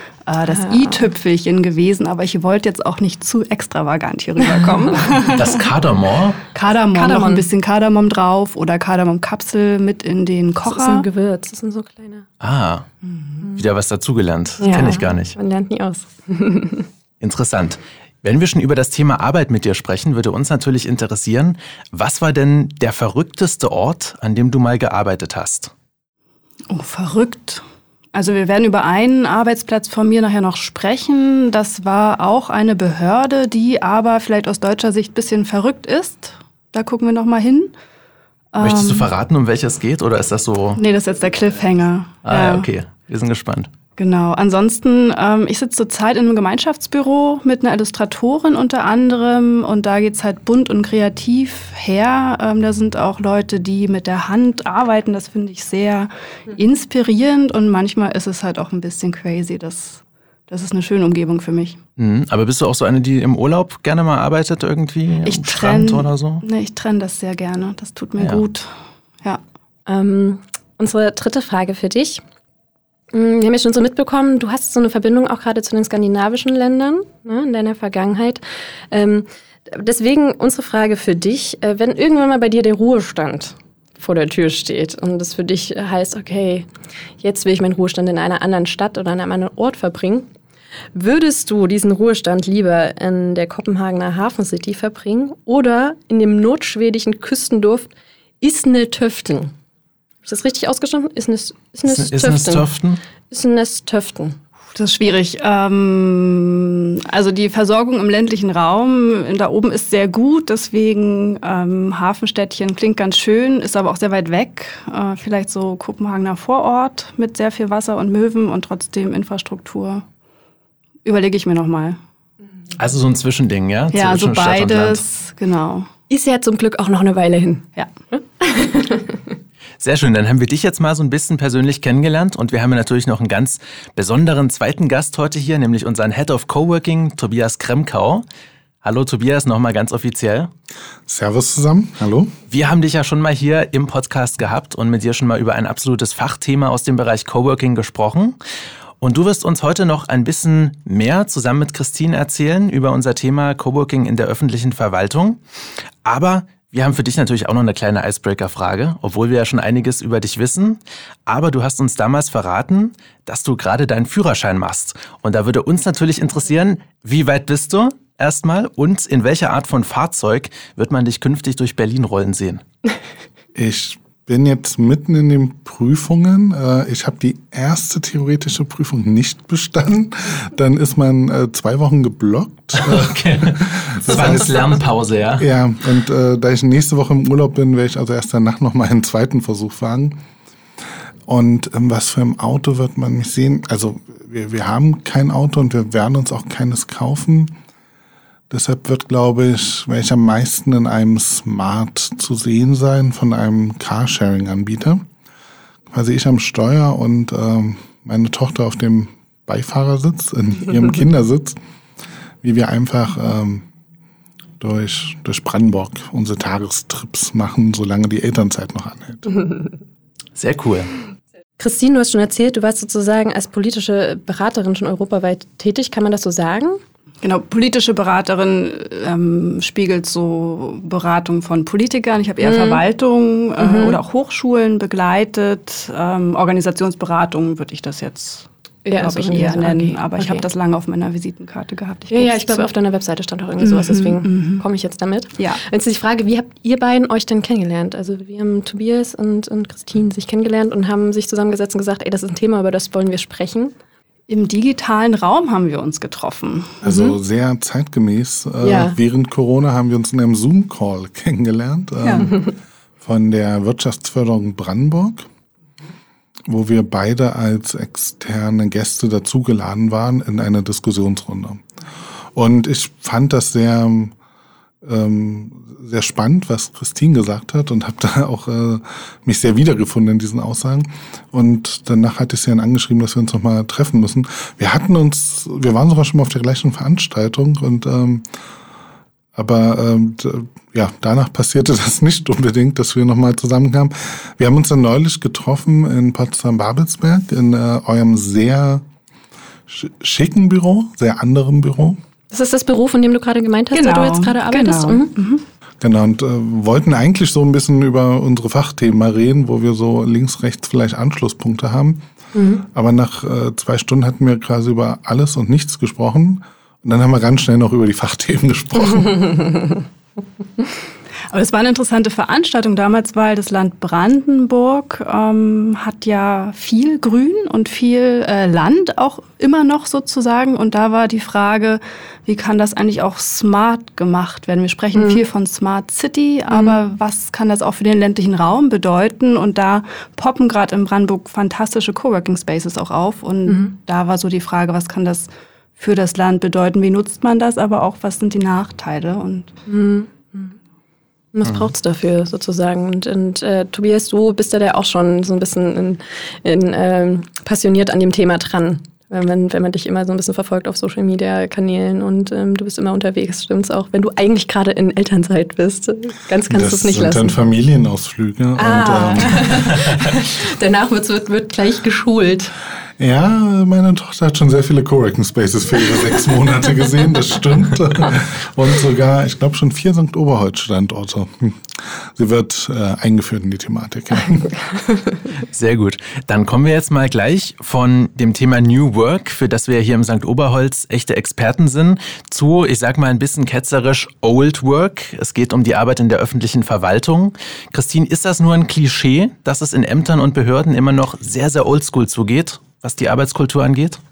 äh, das ah. i-Tüpfelchen gewesen. Aber ich wollte jetzt auch nicht zu extravagant hier rüberkommen. Das Kardamom? Kardamom, Kardamom. noch ein bisschen Kardamom drauf oder Kardamomkapsel mit in den Kocher. Das ist ein Gewürz, das sind so kleine. Ah, mhm. wieder was dazugelernt. Ja, Kenne ich gar nicht. Man lernt nie aus. Interessant. Wenn wir schon über das Thema Arbeit mit dir sprechen, würde uns natürlich interessieren, was war denn der verrückteste Ort, an dem du mal gearbeitet hast? Oh, verrückt. Also wir werden über einen Arbeitsplatz von mir nachher noch sprechen. Das war auch eine Behörde, die aber vielleicht aus deutscher Sicht ein bisschen verrückt ist. Da gucken wir noch mal hin. Möchtest du ähm, verraten, um welches geht, oder ist das so? Nee, das ist jetzt der Cliffhanger. Ah, ja, okay. Wir sind gespannt. Genau. Ansonsten, ähm, ich sitze zurzeit in einem Gemeinschaftsbüro mit einer Illustratorin unter anderem und da geht's halt bunt und kreativ her. Ähm, da sind auch Leute, die mit der Hand arbeiten. Das finde ich sehr inspirierend und manchmal ist es halt auch ein bisschen crazy. Das, das ist eine schöne Umgebung für mich. Mhm. Aber bist du auch so eine, die im Urlaub gerne mal arbeitet irgendwie? Ich trenne oder so? Nee, ich trenne das sehr gerne. Das tut mir ja. gut. Ja. Ähm, unsere dritte Frage für dich. Mm, wir haben ja schon so mitbekommen, du hast so eine Verbindung auch gerade zu den skandinavischen Ländern ne, in deiner Vergangenheit. Ähm, deswegen unsere Frage für dich, äh, wenn irgendwann mal bei dir der Ruhestand vor der Tür steht und das für dich heißt, okay, jetzt will ich meinen Ruhestand in einer anderen Stadt oder an einem anderen Ort verbringen, würdest du diesen Ruhestand lieber in der Kopenhagener Hafen City verbringen oder in dem notschwedischen Küstendorf Isne-Töften? Ist das richtig ausgesprochen? Ist es Töften? Ist es Töften? Das ist schwierig. Ähm, also die Versorgung im ländlichen Raum da oben ist sehr gut, deswegen ähm, Hafenstädtchen klingt ganz schön, ist aber auch sehr weit weg. Äh, vielleicht so Kopenhagener Vorort mit sehr viel Wasser und Möwen und trotzdem Infrastruktur. Überlege ich mir nochmal. Also so ein Zwischending, ja? Ja, Zwischen so Stadt und Land. beides, genau. Ist ja zum Glück auch noch eine Weile hin. Ja. Sehr schön, dann haben wir dich jetzt mal so ein bisschen persönlich kennengelernt und wir haben ja natürlich noch einen ganz besonderen zweiten Gast heute hier, nämlich unseren Head of Coworking, Tobias Kremkau. Hallo Tobias, nochmal ganz offiziell. Servus zusammen, hallo. Wir haben dich ja schon mal hier im Podcast gehabt und mit dir schon mal über ein absolutes Fachthema aus dem Bereich Coworking gesprochen. Und du wirst uns heute noch ein bisschen mehr zusammen mit Christine erzählen über unser Thema Coworking in der öffentlichen Verwaltung. Aber wir haben für dich natürlich auch noch eine kleine Icebreaker-Frage, obwohl wir ja schon einiges über dich wissen. Aber du hast uns damals verraten, dass du gerade deinen Führerschein machst. Und da würde uns natürlich interessieren, wie weit bist du erstmal und in welcher Art von Fahrzeug wird man dich künftig durch Berlin rollen sehen? Ich bin jetzt mitten in den Prüfungen. Äh, Ich habe die erste theoretische Prüfung nicht bestanden. Dann ist man äh, zwei Wochen geblockt. Okay. Zwangslernpause, ja? Ja, und äh, da ich nächste Woche im Urlaub bin, werde ich also erst danach nochmal einen zweiten Versuch wagen. Und ähm, was für ein Auto wird man nicht sehen? Also wir, wir haben kein Auto und wir werden uns auch keines kaufen. Deshalb wird, glaube ich, werde ich am meisten in einem Smart zu sehen sein von einem Carsharing-Anbieter. Quasi ich am Steuer und ähm, meine Tochter auf dem Beifahrersitz, in ihrem Kindersitz, wie wir einfach ähm, durch, durch Brandenburg unsere Tagestrips machen, solange die Elternzeit noch anhält. Sehr cool. Christine, du hast schon erzählt, du warst sozusagen als politische Beraterin schon europaweit tätig. Kann man das so sagen? Genau, politische Beraterin ähm, spiegelt so Beratung von Politikern. Ich habe eher Verwaltung äh, oder auch Hochschulen begleitet. Ähm, Organisationsberatung würde ich das jetzt, Ja, glaube ich, eher nennen. okay, Aber ich okay. habe das lange auf meiner Visitenkarte gehabt. Ja, ja, geb's ich glaube, auf deiner Webseite stand auch irgendwie sowas, deswegen komme ich jetzt damit. Ja. Jetzt ist die Frage, wie habt ihr beiden euch denn kennengelernt? Also wir haben Tobias und, und Christine sich kennengelernt und haben sich zusammengesetzt und gesagt, ey, das ist ein Thema, über das wollen wir sprechen. Im digitalen Raum haben wir uns getroffen. Also sehr zeitgemäß. Äh, Ja. Während Corona haben wir uns in einem Zoom-Call kennengelernt ähm, von der Wirtschaftsförderung Brandenburg, wo wir beide als externe Gäste dazugeladen waren in einer Diskussionsrunde. Und ich fand das sehr, ähm, sehr spannend, was Christine gesagt hat und habe da auch äh, mich sehr wiedergefunden in diesen Aussagen. Und danach hatte ich sie dann angeschrieben, dass wir uns nochmal treffen müssen. Wir hatten uns, wir waren sogar schon mal auf der gleichen Veranstaltung und ähm, aber ähm, ja, danach passierte das nicht unbedingt, dass wir nochmal zusammenkamen. Wir haben uns dann neulich getroffen in Potsdam-Babelsberg in äh, eurem sehr sch- schicken Büro, sehr anderem Büro. Das ist das Büro, von dem du gerade gemeint hast, wo Genau, du jetzt gerade arbeitest? genau. Mhm. Genau, und äh, wollten eigentlich so ein bisschen über unsere Fachthemen mal reden, wo wir so links, rechts vielleicht Anschlusspunkte haben. Aber nach äh, zwei Stunden hatten wir quasi über alles und nichts gesprochen. Und dann haben wir ganz schnell noch über die Fachthemen gesprochen. Aber es war eine interessante Veranstaltung damals, weil das Land Brandenburg ähm, hat ja viel Grün und viel äh, Land auch immer noch sozusagen. Und da war die Frage, wie kann das eigentlich auch smart gemacht werden? Wir sprechen viel von Smart City, aber was kann das auch für den ländlichen Raum bedeuten? Und da poppen gerade in Brandenburg fantastische Coworking Spaces auch auf. Und da war so die Frage, was kann das für das Land bedeuten? Wie nutzt man das? Aber auch, was sind die Nachteile? Und Was braucht's dafür sozusagen? Und, und äh, Tobias, du bist ja da auch schon so ein bisschen in, in, ähm, passioniert an dem Thema dran. Wenn man, wenn man dich immer so ein bisschen verfolgt auf Social Media Kanälen und ähm, du bist immer unterwegs, stimmt's auch, wenn du eigentlich gerade in Elternzeit bist. Ganz kannst du das es nicht sind lassen. dann Familienausflüge. Ah. Und, ähm, Danach wird, wird, wird gleich geschult. Ja, meine Tochter hat schon sehr viele Coworking Spaces für ihre sechs Monate gesehen, das stimmt. Und sogar, ich glaube, schon vier St. Oberholz-Standorte. Sie wird äh, eingeführt in die Thematik. Sehr gut. Dann kommen wir jetzt mal gleich von dem Thema New Work, für das wir hier im St. Oberholz echte Experten sind, zu, ich sag mal ein bisschen ketzerisch, Old Work. Es geht um die Arbeit in der öffentlichen Verwaltung. Christine, ist das nur ein Klischee, dass es in Ämtern und Behörden immer noch sehr, sehr oldschool zugeht, was die Arbeitskultur angeht?